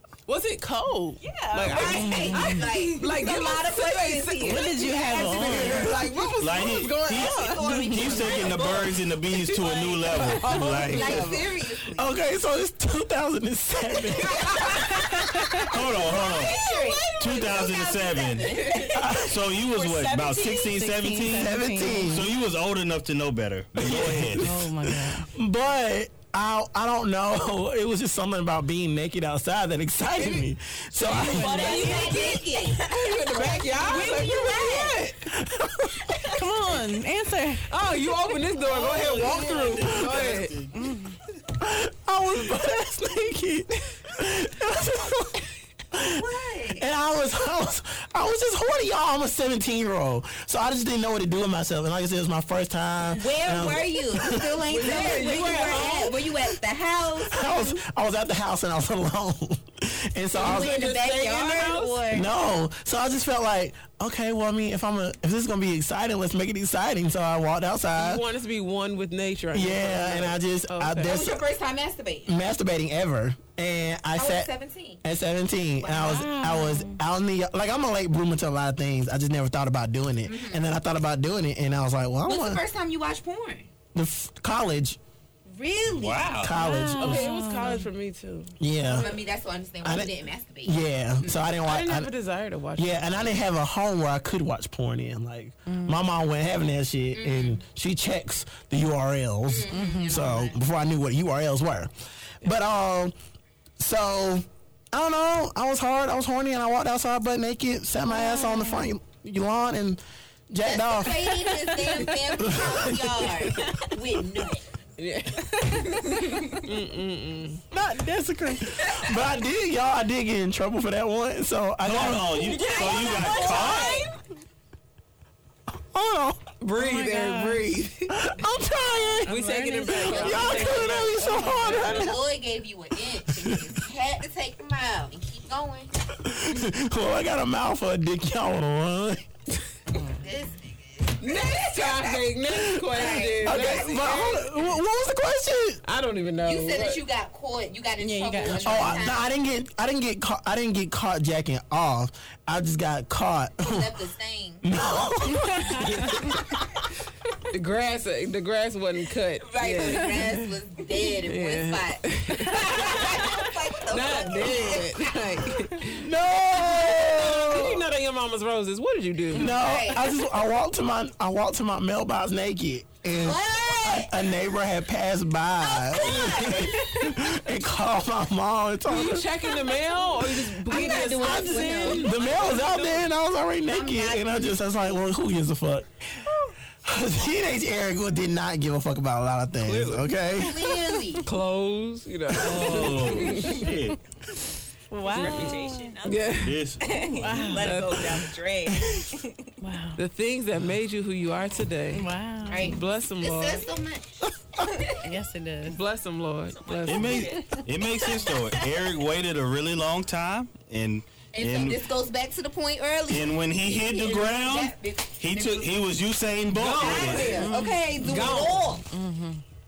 Was it cold? Yeah. Like, I, Like, like a give lot us of places space. here. did you have like what was, Like, what was he- going he- on? He's taking the birds and the bees to a new level. Like, Like seriously. Okay, so it's 2007. hold on, hold on. 2007. so you was what, about 16, 17? 17. So you was old enough to know better. But Go ahead. Oh my god. But I, I don't know. It was just something about being naked outside that excited me. So I, Oh, You had naked. You in the backyard? Like, you at? Come on, answer. oh, you open this door. Go ahead, walk through. Go ahead. I was butt ass naked. What? And I was, I was, I was just horny, y'all. I'm a 17 year old, so I just didn't know what to do with myself. And like I said, it was my first time. And I Where was- were you? You still ain't Where- there. Where you you were were at at? Were you at the house? I was, I was at the house and I was alone, and so I was You in the backyard? Or? No. So I just felt like, okay, well, I mean, if I'm a, if this is gonna be exciting, let's make it exciting. So I walked outside. You want us to be one with nature. I Yeah, know. and I just- I- Okay. there's- Your first time masturbating. masturbating ever. And I, I was sat 17. at 17, and I was I was out in the like I'm a late bloomer to a lot of things. I just never thought about doing it, and then I thought about doing it, and I was like, well, I When's the want first time you watched porn? the f- college, Really? college, Okay, it was college for me too. yeah, For me, that's what I understand. I Why you didn't- didn't masturbate. yeah. So I didn't I watch. didn't have a I, desire to watch. yeah, and I didn't have a home where I could watch porn in. Like Mm. my mom went having that shit, Mm-hmm. and she checks the URLs. So before I knew what URLs were, but um, so I don't know. I was hard. I was horny, and I walked outside butt naked, sat my ass Mm. on the front y- lawn, and jacked off. Played in his damn family backyard with nothing. Not desecrate, but I did, y'all. I did get in trouble for that one. So I got. Oh, you, so you got caught? Hold on, Oh Breathe, Eric, breathe. I'm trying. We taking it back. Y'all couldn't have me so hard right The now. Lord gave you an inch. You just had to take them out and keep going. Well, I got a mouth for a dick. Y'all wanna run? This Next topic, next Okay, question. Next- but hold on. What, what was the question? I don't even know. You said What- that you got caught. You got in Yeah, you trouble. got in one Oh, I, time. no, I didn't get, I didn't get, caught, I didn't get caught jacking off. I just got caught. Left the stain. the grass, the grass wasn't cut. Right, so the Yeah. grass was dead in one spot. I was like, what the Not fuck? dead. Like, no, you know that your mama's roses. What did you do? no. I just, I walked to my, I walked to my mailbox naked, and What? a neighbor had passed by and called my mom and told You her. checking the mail or you just bleeding not your doing socks this with in? The mail was out there, and I was already naked, and I just, I was like, well, who gives a fuck? Oh. Teenage Eric did not give a fuck about a lot of things. Okay. Clearly. Clothes, you know. Oh, shit. Reputation. I'm Yeah. This, Let it go down the drain. Wow. The things that made you who you are today. Wow. Right. Bless them, This Lord. says so much. Yes, it does. Bless them, Lord. Bless it, them. makes, it makes sense, though. Eric waited a really long time, and... And, so this goes back to the point earlier. And when he hit the ground, he took he was Usain Bolt with it. Okay, do it all.